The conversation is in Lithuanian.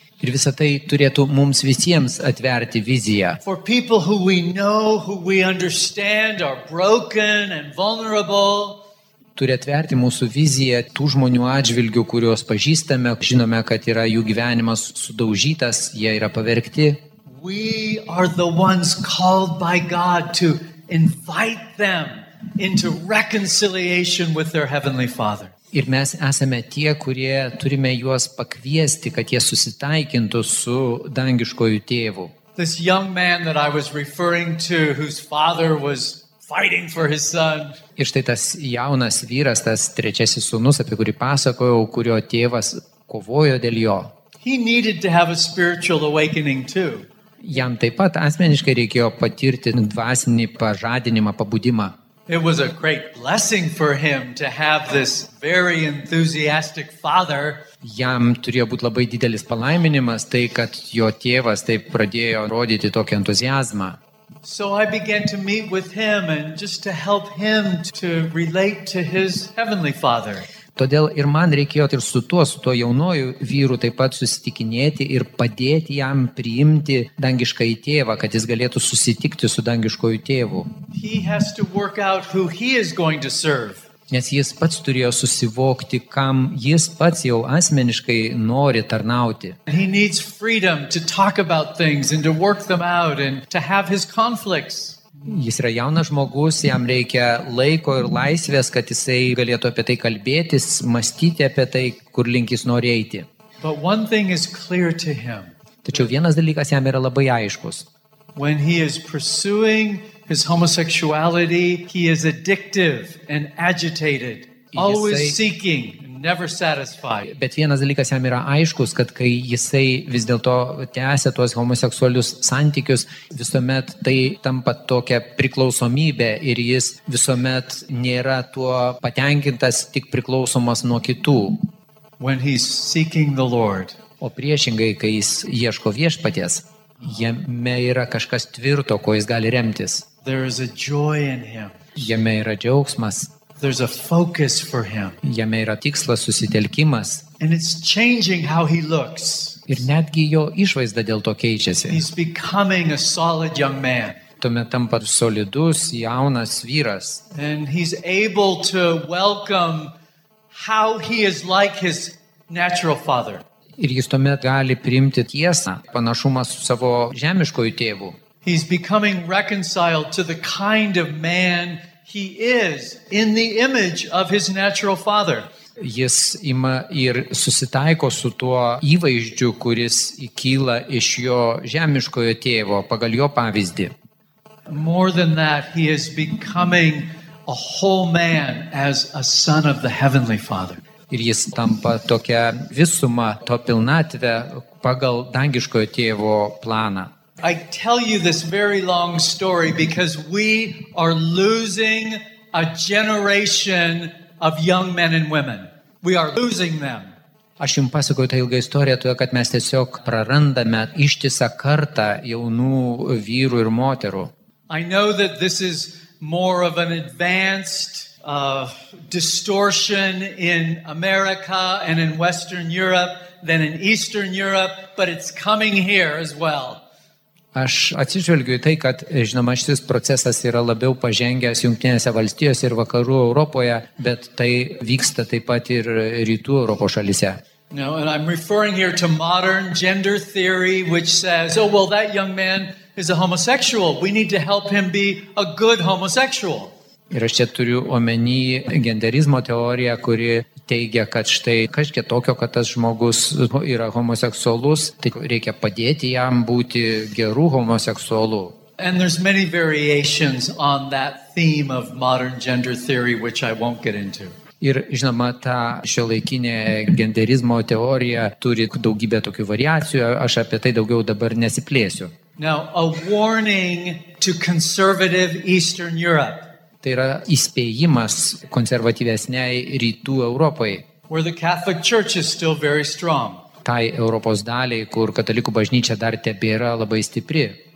Ir visa tai turėtų mums visiems atverti viziją. for people who we know, who we understand are broken and vulnerable. Turi atverti mūsų viziją tų žmonių atžvilgių, kuriuos pažįstame, žinome, kad yra jų gyvenimas sudaužytas, jie yra pavergti. We are the ones called by God to invite them into reconciliation with their heavenly Father. Ir mes esame tie, kurie turime juos pakviesti, kad jie susitaikintų su dangiškojų tėvu. This young man that I was referring to, whose father was fighting for his son, Ir štai tas jaunas vyras, tas trečiasis sūnus, apie kurį pasakojau, kurio tėvas kovojo dėl jo. he needed to have a spiritual awakening too. Jam taip pat asmeniškai reikėjo patirti dvasinį pažadinimą, pabudimą. It was a great blessing for him to have this very enthusiastic father Jam turėjo būti labai didelis palaiminimas tai, kad jo tėvas taip pradėjo rodyti tokį entuzijazmą. So I began to meet with him and just to help him to relate to his heavenly father. Todėl ir man reikėjo ir su tuo, su tuo jaunoju vyru taip pat susitikinėti ir padėti jam priimti dangišką į tėvą, kad jis galėtų susitikti su dangiškoju tėvu. He has to work out who he is going to serve. Nes jis pats turėjo susivokti, kam jis pats jau asmeniškai nori tarnauti. And he needs freedom to talk about things and to work them out and to have his conflicts. Jis yra jaunas žmogus, jam reikia laiko ir laisvės, kad jisai galėtų apie tai kalbėtis, mąstyti apie tai, kur link jis nori eiti. But one thing is clear to him Tačiau vienas dalykas jam yra labai aiškus. when he is pursuing his homosexuality, he is addictive and agitated, Yes, I- always seeking, never satisfied. Bet vienas dalykas jam yra aiškus, kad kai jisai vis dėlto tęsia tuos homoseksualius santykius, visuomet tai tampa tokia priklausomybė ir jis visuomet nėra tuo patenkintas, tik priklausomas nuo kitų. When he's seeking the Lord, O priešingai, kai jis ieško viešpaties, jame yra kažkas tvirto, ko jis gali remtis. there is a joy in him. Jame yra džiaugsmas, There's a focus for him. jame yra tikslas, susitelkimas And it's changing how he looks. ir netgi jo išvaizda dėl to keičiasi. He's becoming a solid young man. tuomet tampa solidus, jaunas vyras. And he's able to welcome how he is like his natural father. Ir jis tuomet gali priimti tiesą, panašumą su savo žemiškojų tėvų. He's becoming reconciled to the kind of man he is in the image of his natural father. Jis ima ir susitaiko su tuo įvaizdžiu, kuris įkyla iš jo žemiškojo tėvo, pagal jo pavyzdį. More than that, he is becoming a whole man as a son of the heavenly father. Ir jis tampa tokia visuma, to pilnatvė pagal dangiškojo tėvo planą. I tell you this very long story because we are losing a generation of young men and women. We are losing them. Aš jums pasakoju tą ilgą istoriją, todėl kad mes tiesiog prarandame ištisą kartą jaunų vyrų ir moterų. I know that this is more of an advanced uh, distortion in America and in Western Europe than in Eastern Europe, but it's coming here as well. Aš atsižvelgiu į tai, kad, žinoma, šis procesas yra labiau pažengęs Junktinėse valstijose ir vakarų Europoje, bet tai vyksta taip pat ir rytų Europos šalise. No, and I'm referring here to modern gender theory, which says, oh, well, that young man is a homosexual. We need to help him be a good homosexual. Ir aš čia turiu omeny genderizmo teoriją, kuri teigia, kad štai kažkiek tokio, kad tas žmogus yra homoseksualus, tai reikia padėti jam būti gerų homoseksualų. And there's many variations on that theme of modern gender theory, which I won't get into. Ir žinoma, ta šio laikinė genderizmo teorija turi daugybę tokių variacijų, aš apie tai daugiau dabar nesiplėsiu. Now, a warning to conservative Eastern Europe, Tai yra įspėjimas konservatyvesniai rytų Europai, where the Catholic Church is still very strong. tai Europos daliai, kur katalikų bažnyčia dar tebėra labai stipri.